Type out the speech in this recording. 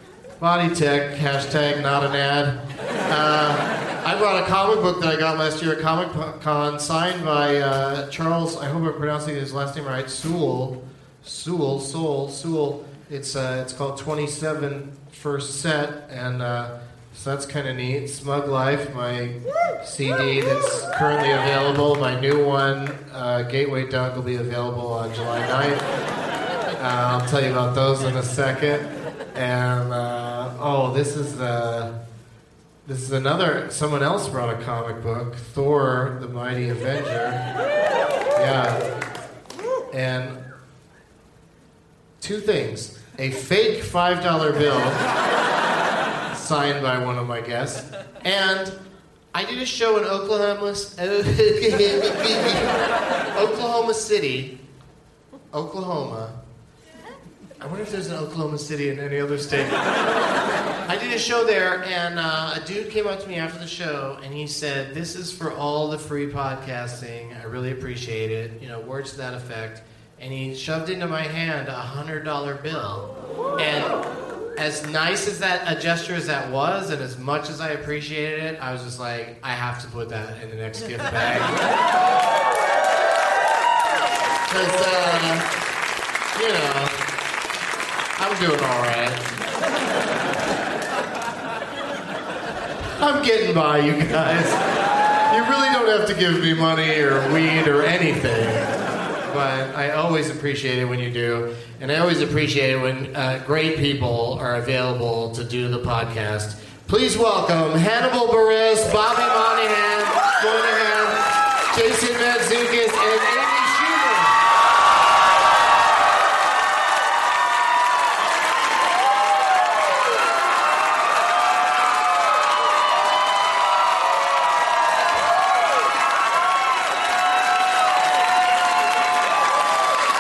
Body Tech, hashtag not an ad. Uh, I brought a comic book that I got last year at Comic Con, signed by uh, Charles, I hope I'm pronouncing his last name right, Sewell. Sewell, Sewell, Sewell. It's, uh, it's called 27 First Set, and uh, so that's kind of neat. Smug Life, my CD that's currently available. My new one, uh, Gateway Dog, will be available on July 9th. Uh, I'll tell you about those in a second. And uh, oh, this is uh, this is another. Someone else brought a comic book, Thor: The Mighty Avenger. Yeah, and two things: a fake five dollar bill signed by one of my guests, and. I did a show in Oklahoma, S- Oklahoma City, Oklahoma, I wonder if there's an Oklahoma City in any other state. I did a show there, and uh, a dude came up to me after the show, and he said, "This is for all the free podcasting. I really appreciate it." You know, words to that effect. And he shoved into my hand a hundred dollar bill, and as nice as that a gesture as that was, and as much as I appreciated it, I was just like, I have to put that in the next gift bag. 'Cause, uh, you know. I'm doing all right. I'm getting by, you guys. You really don't have to give me money or weed or anything. But I always appreciate it when you do. And I always appreciate it when uh, great people are available to do the podcast. Please welcome Hannibal Buress, Bobby Monahan, Monahan, Jason Matzukis, and Amy Schumer.